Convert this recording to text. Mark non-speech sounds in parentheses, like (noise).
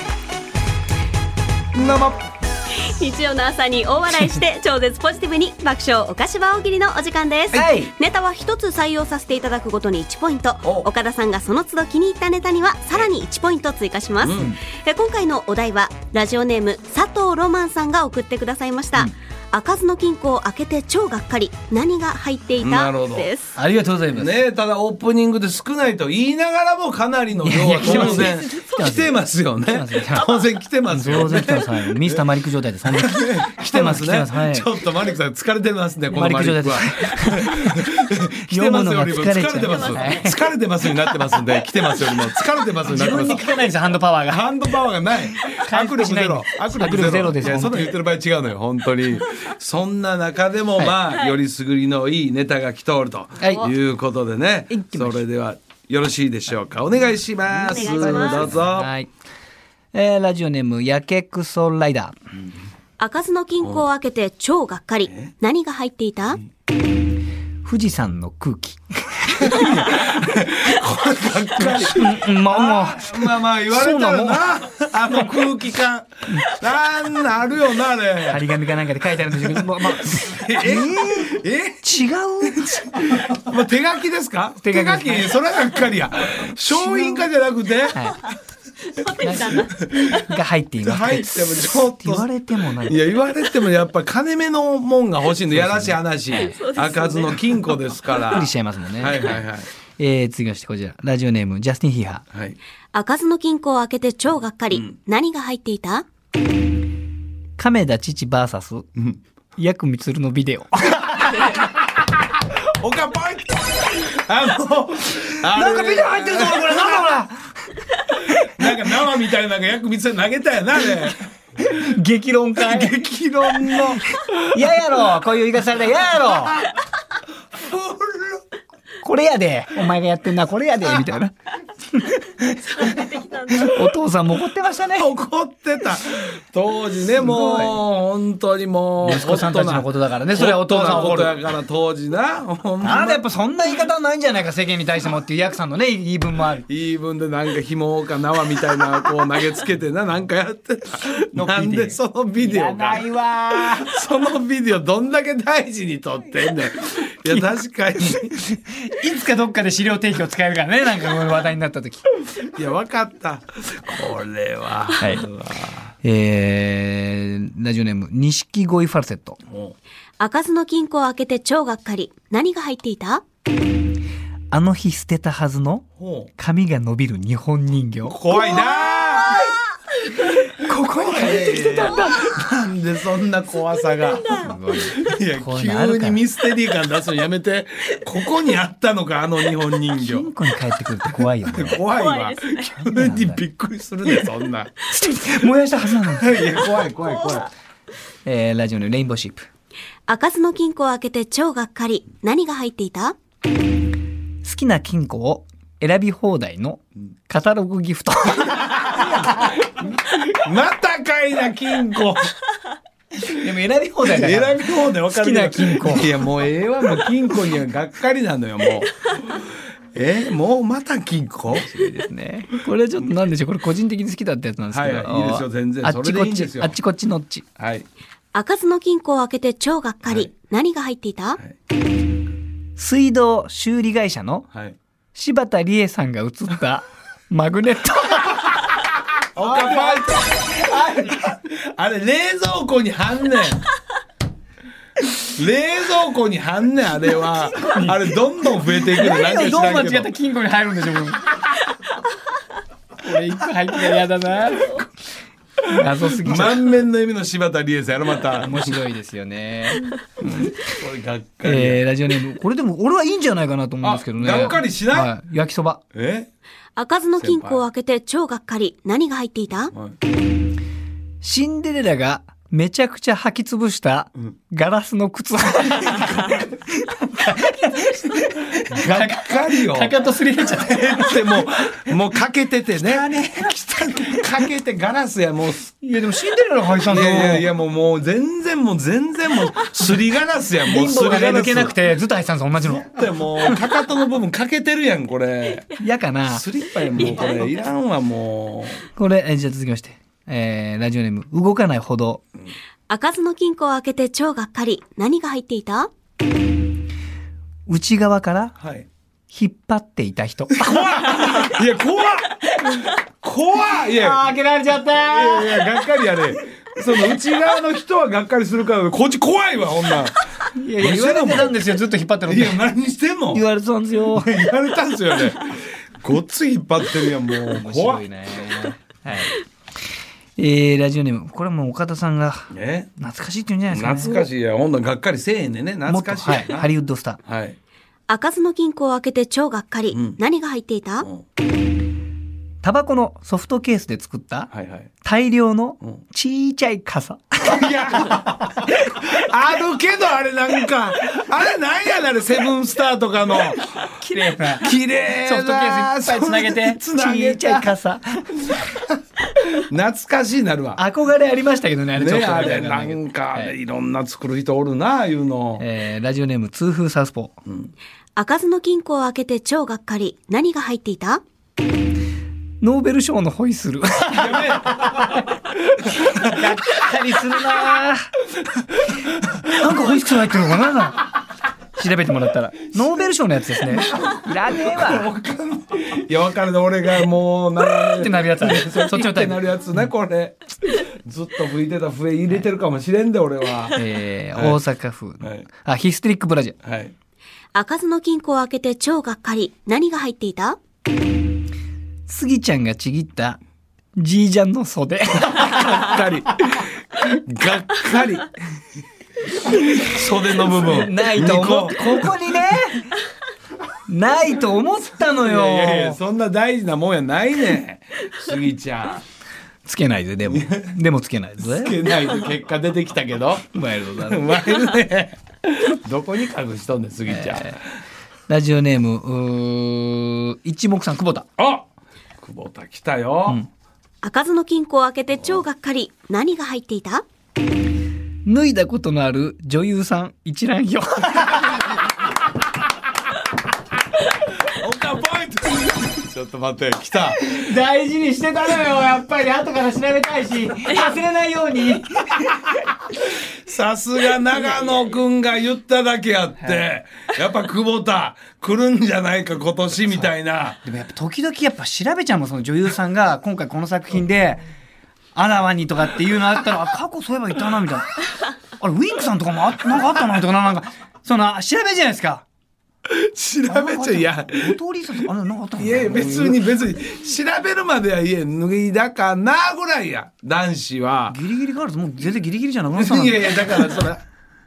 どうも日曜の朝に大笑 (laughs) いして超絶ポジティブに爆笑お菓子場大喜利のお時間です、はいネタは一つ採用させていただくごとに1ポイントお岡田さんがその都度気に入ったネタにはさらに1ポイント追加します、うんえ今回のお題はラジオネーム佐藤ロマンさんが送ってくださいました、開かずの金庫を開けて超がっかり何が入っていなたるほどですありがとうございます。ねえただオープニングで少ないと言いながらもかなりの量いやはいや来てま当すね然来てますよね当然来てますよ来てますよ当然ね来てます。はいミスターマリック状態 (laughs) です。本当に来てます。来てます。はい。ちょっとマリックさん疲れてますねこのママリッリクックは (laughs) 来てますよりも疲れてます読むのが疲れちゃいます疲れてますになってますんで来てますよりも疲れてますにな自ってま分すに効かないんですよ、ハンドパワーが。ハンドパワーがない。回握復力しないゼロ。握力ゼロですいやそん本なの当に言ってる場合違うのよ、本当に。そんな中でも、まあ、よりすぐりのいいネタが来ておるといいうことでね行。きましょそれでは、よろしいでしょうか。お願いします。お願いしますどうぞ。 (laughs) はい。えーラジオネーム、やけくそライダー。開かずの金庫を開けて超がっかり何が入っていた (laughs) 富士山の空気。がっかりうんもう、もう。まあまあ言われたらそうななあの空気感なんなるよなあ (laughs) 張れり紙かなんかで書いてあるんですけど、もうまあ、ええ違うもう手書きですか手手書書ききそれがっかりや商品化じゃなくてが入っています。入ってもちょっ言とわれてもないい。や言われてもやっぱ金目のもんが欲しいんでやらしい (laughs) 話、開かずの金庫ですから。びっくりしちゃいますもんねはいはいはい。えー、次ましてこちら、ラジオネーム、ジャスティン・ヒーハ (laughs) ー。はい、開かずの金庫を開けて超がっかり、何が入っていた亀田父 VS、ヤクミツルのビデオ。おかぽいあの、なんかビデオ入ってるぞこれなんだなんか生みたいなのが約三つ投げたやな、あ (laughs) れ。これ激論会。激論の。嫌やろこういう言い方されたら嫌やろこれやでお前がやってんなこれやでみたいな。お父さんも怒ってましたね。怒ってた。当時ね、もう、本当にもう。息子さんたちのことだからねホットなそれはお父さんホット怒るなことやから、当時な。ほんまあなたやっぱそんな言い方はないんじゃないか世間に対してもっていうヤクさんのね言い分もある。言い分でなんか紐か縄みたいなこう投げつけてななんかやってたのなんでそのビデオがいわそのビデオどんだけ大事に撮ってんねんいや確かにーいつかどっかで資料提供使えるからねなんかこういう話題になった時。いや分かったこれは、はい。えー、ラジオネーム錦鯉ファルセット。も開かずの金庫を開けて超がっかり何が入っていたあの日捨てたはずのうもう髪が伸びる日本人形。こ怖いなあこに帰ってきてたんだ。なんでそんな怖さがいやこういうのある急からにミステリー感出すのやめてここにあったのかあの日本人金形庫に帰ってくるって怖いよ (laughs) ね。怖いわ急にびっくりするでそんな (laughs) 燃やしたはずなのに。いや怖い怖い怖いえー、ラジオのレインボーシップ。開かずの金庫を開けて超がっかり何が入っていた好きな金庫を選び放題のカタログギフト。またかいな金庫 (laughs) でも選び放題だから。 (laughs) 選び方で分かる好きな金庫いやもうええわもう金庫にはがっかりなのよもう (laughs) えもうまた金庫ですね。これちょっとなんでしょう。これ個人的に好きだったやつなんですけど。はいはいいいですよ全然あっちこそれでっいいんですち、よあっちこっちのっち。はい開かずの金庫を開けて超がっかり、はい何が入っていた、い水道修理会社のはい柴田理恵さんが映ったマグネット。おかぱいあれ冷蔵庫に貼んねん冷蔵庫に貼んねんあれはあれどんどん増えていくのなんか知どう間らん違けったど金庫に入るんでしょう。こ (laughs) れ一個入ってたら嫌だな。謎すぎちゃう。満面の笑みの柴田理恵さんやろまたこ面白いですよね。れがっかりやえー、ラジオネームこれでも俺はいいんじゃないかなと思うんですけどねあがっかりしないはい、焼きそばえ開かずの金庫を開けて超がっかり何が入っていたシンデレラがめちゃくちゃ履き潰したガラスの (laughs) 靴、がっかりよかかとすり減っちゃったでももうかけててね汚ね汚ねかけてガラスやもうすいやでもシンデレラが入ったんいだやよいやいやもうもう全然もう全然もうすりガラスやんもう貧す乏りがガねラ抜スけなくてずっと入ってたんです同じのでもうかかとの部分かけてるやんこ (laughs) れ嫌かなスリッパやんもうこれいらんわもこれえじゃあ続きましてえーラジオネーム動かない歩道開かずの金庫を開けて超がっかり。何が入っていた内側からうはい引っ張っていた人いや怖っ怖っいや開けられちゃっいやいやがっかりやねその内側の人はがっかりするからこっち怖いわほんなんいや言われてたんですよずっと引っ張ってるっいやて何してんの言われてたんですよ言われたんですよねごっつい引っ張ってるやんもう面怖白っいねはいえーラジオネームこれもう岡田さんがね懐かしいって言うんじゃないです懐かかしいやほんなんがっかりせえへんねんねね懐もっとかしいはいやなハリウッドスターはい、開かずの金庫を開けて超がっかり。うん何が入っていたうんタバコのソフトケースで作ったはいはい大量のうんちいちゃい傘いや、あるけどあれなんか、あれなんやねんあれセブンスターとかの。綺麗な綺麗なソフトケースいっぱいつなげてつなげちいちゃい傘懐かしいなるわ。憧れありましたけどねあれちょっね、とあみたれいななんか、はいいろんな作る人おるなあいうの。えーラジオネーム痛風サウスポー開かずの金庫を開けて超がっかり。何が入っていたノーベル賞のホイッスルがっかりするななんかホイッスル入ってるのかな調べてもらったらノーベル賞のやつですねいらねえわいや、わかるね、俺がもう、なってなるやつあるそっちのタてイなプるやつね、これ。ずっと吹いてた笛入れてるかもしれんで、俺は。えーはい大阪府の、はいあヒステリックブラジャーはい。開かずの金庫を開けて超がっかり。何が入っていたスギちゃんがちぎったじいちゃんの袖がっかり。がっかり。袖の部分。 (laughs) ないと思っ二個ここにねないと思ったのいよやいやいや、そんな大事なもんやないねん。スギちゃん。つけないぜでもでもつけないつぜけないと結果出てきたけど。ワイルドだうなまいね。どこに隠しとんねん、スギちゃん。ラジオネームうー一目散久保田あ久保田来たよ。開かずの金庫を開けて超がっかり。何が入っていた脱いだことのある女優さん一覧表オカポイン (laughs) トちょっと待って、来た。大事にしてたのよやっぱり後から調べたいし忘れないように (laughs) さすが長野くんが言っただけあって、やっぱ久保田来るんじゃないか今年みたいな。 (laughs) でもやっぱ時々やっぱ調べちゃうもんその女優さん (laughs) が今回この作品であらわにとかっていうのあったらあ過去そういえばいたなみたいなあれウィンクさんとかもあなんかあったなとかななんかその調べるじゃないですか調べちゃいや。後藤理沙とかあれなんかあったのいやいや別に別に調べるまではいえ脱いだかなぐらいや男子は。ギリギリガールズもう全然ギリギリじゃなくなったないやいやだからそれ